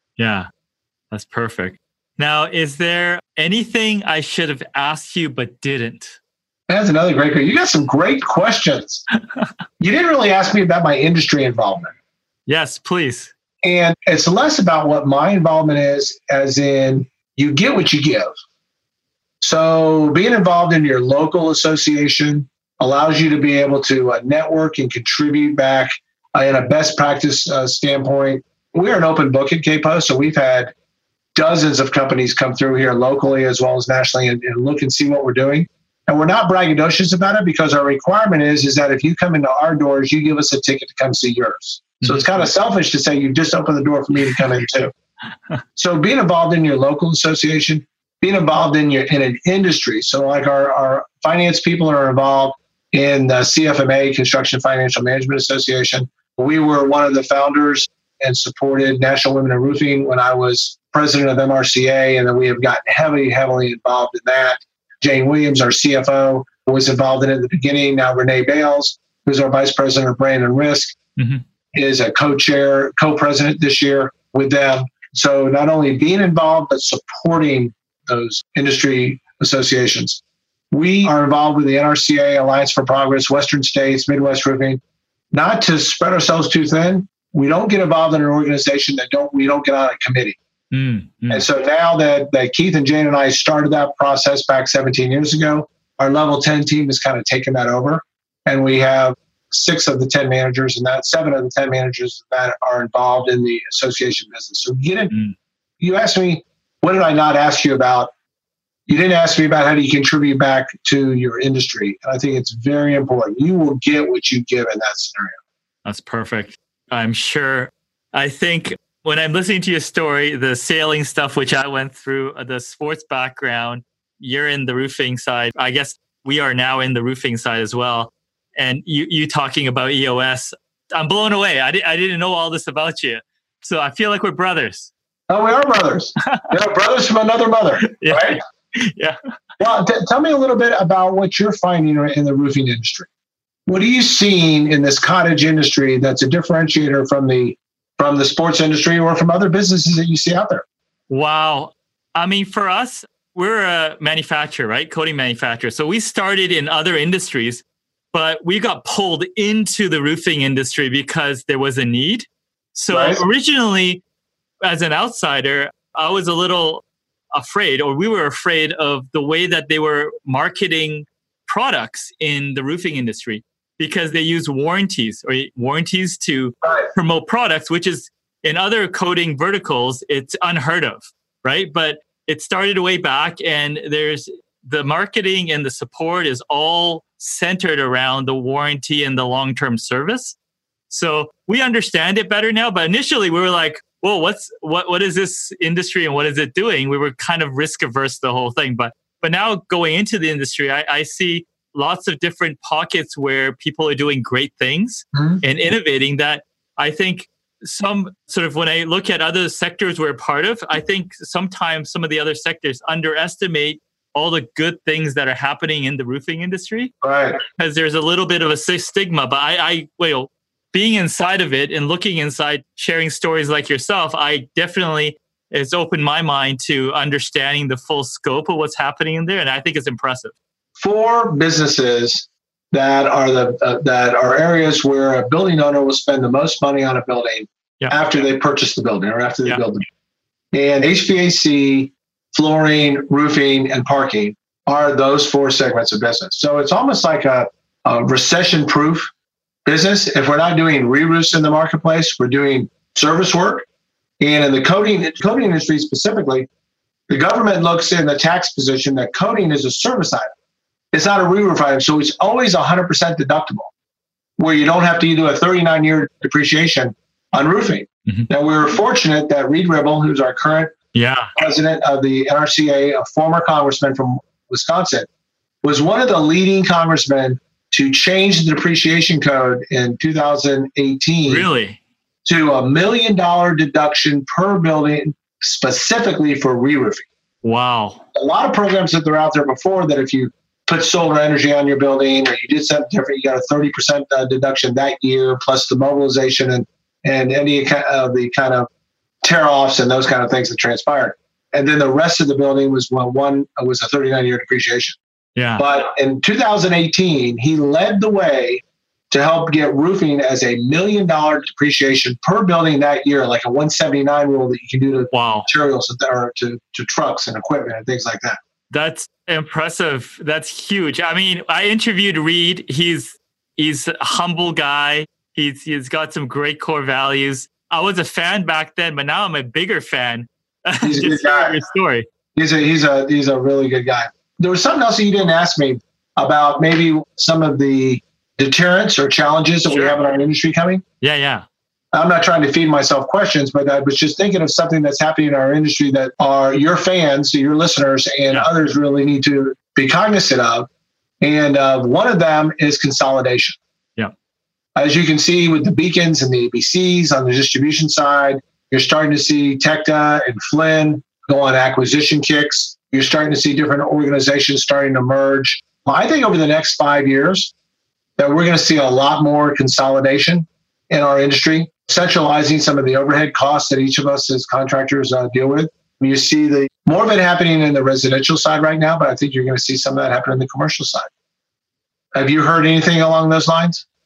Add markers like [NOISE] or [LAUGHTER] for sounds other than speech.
Yeah. That's perfect. Now, is there anything I should have asked you but didn't? That's another great question. You got some great questions. [LAUGHS] you didn't really ask me about my industry involvement. Yes, please. And it's less about what my involvement is, as in you get what you give. So being involved in your local association allows you to be able to uh, network and contribute back uh, in a best practice uh, standpoint. We're an open book at K Post, so we've had dozens of companies come through here locally as well as nationally and, and, look and see what we're doing. And we're not braggadocious about it because our requirement is is that if you come into our doors, you give us a ticket to come see yours. So it's kind of selfish to say you just open the door for me to come in too. [LAUGHS] so being involved in your local association, being involved in your in an industry. So like our, our finance people are involved in the CFMA, Construction Financial Management Association. We were one of the founders and supported National Women in Roofing when I was president of MRCA, and then we have gotten heavily, heavily involved in that. Jane Williams, our CFO, was involved in it at the beginning. Now Renee Bales, who's our vice president of brand and risk, mm-hmm. is a co-chair, co-president this year with them. So not only being involved, but supporting those industry associations. We are involved with the NRCA, Alliance for Progress, Western States, Midwest Roofing, not to spread ourselves too thin. We don't get involved in an organization that don't we don't get on a committee. Mm, mm. And so now that, that Keith and Jane and I started that process back 17 years ago, our level 10 team has kind of taken that over. And we have six of the 10 managers and that seven of the 10 managers that are involved in the association business. So get it. Mm. You asked me, what did I not ask you about? You didn't ask me about how do you contribute back to your industry. And I think it's very important. You will get what you give in that scenario. That's perfect. I'm sure. I think when I'm listening to your story, the sailing stuff, which I went through, uh, the sports background, you're in the roofing side. I guess we are now in the roofing side as well. And you, you talking about EOS, I'm blown away. I, di- I didn't know all this about you. So I feel like we're brothers. Oh, we are brothers. [LAUGHS] know, brothers from another mother, yeah. right? [LAUGHS] yeah. Well, t- tell me a little bit about what you're finding in the roofing industry. What are you seeing in this cottage industry that's a differentiator from the from the sports industry or from other businesses that you see out there? Wow. I mean, for us, we're a manufacturer, right? Coating manufacturer. So we started in other industries, but we got pulled into the roofing industry because there was a need. So right. originally, as an outsider, I was a little afraid, or we were afraid of the way that they were marketing products in the roofing industry because they use warranties or warranties to promote products, which is in other coating verticals, it's unheard of. right? But it started way back, and there's the marketing and the support is all centered around the warranty and the long term service. So we understand it better now. But initially, we were like, "Well, what's what? What is this industry and what is it doing?" We were kind of risk averse the whole thing. But but now going into the industry, I, I see lots of different pockets where people are doing great things mm-hmm. and innovating that I think some sort of when I look at other sectors we're part of, I think sometimes some of the other sectors underestimate all the good things that are happening in the roofing industry. Right. Because there's a little bit of a stigma. But I, I well, being inside of it and looking inside, sharing stories like yourself, I definitely it's opened my mind to understanding the full scope of what's happening in there, and I think it's impressive. For businesses that are the uh, that are areas where a building owner will spend the most money on a building yeah. after they purchase the building or after they yeah. build it. And HVAC, flooring, roofing, and parking are those four segments of business. So it's almost like a, a recession-proof business. If we're not doing re-roofs in the marketplace, we're doing service work and in the coding coating industry specifically, the government looks in the tax position that coating is a service item. It's not a re-roof item, so it's always 100% deductible, where you don't have to do a 39-year depreciation on roofing. Mm-hmm. Now we are fortunate that Reed Ribble, who's our current yeah. president of the NRCA, a former congressman from Wisconsin, was one of the leading congressmen to change the depreciation code in 2018. Really? to a million dollar deduction per building specifically for re-roofing. Wow. A lot of programs that are out there before that if you put solar energy on your building or you did something different, you got a 30% uh, deduction that year plus the mobilization and, and any of uh, the kind of tear offs and those kind of things that transpired. And then the rest of the building was well, one was a 39 year depreciation. Yeah. But in 2018, he led the way to help get roofing as a million dollar depreciation per building that year, like a 179 rule that you can do to wow. materials that are to, to trucks and equipment and things like that. That's impressive. That's huge. I mean, I interviewed Reed. He's he's a humble guy. He's he's got some great core values. I was a fan back then, but now I'm a bigger fan. [LAUGHS] He's a good guy. Your story. He's a he's a he's a really good guy. There was something else that you didn't ask me about maybe some of the deterrents or challenges that sure. we have in our industry coming? Yeah, yeah. I'm not trying to feed myself questions, but I was just thinking of something that's happening in our industry that are your fans, your listeners, and yeah. others really need to be cognizant of. And uh, one of them is consolidation. Yeah. As you can see with the beacons and the ABCs on the distribution side, you're starting to see Tecta and Flynn go on acquisition kicks. You're starting to see different organizations starting to merge. I think over the next five years, that we're going to see a lot more consolidation in our industry, centralizing some of the overhead costs that each of us as contractors uh, deal with. You see the more of it happening in the residential side right now, but I think you're going to see some of that happen in the commercial side. Have you heard anything along those lines?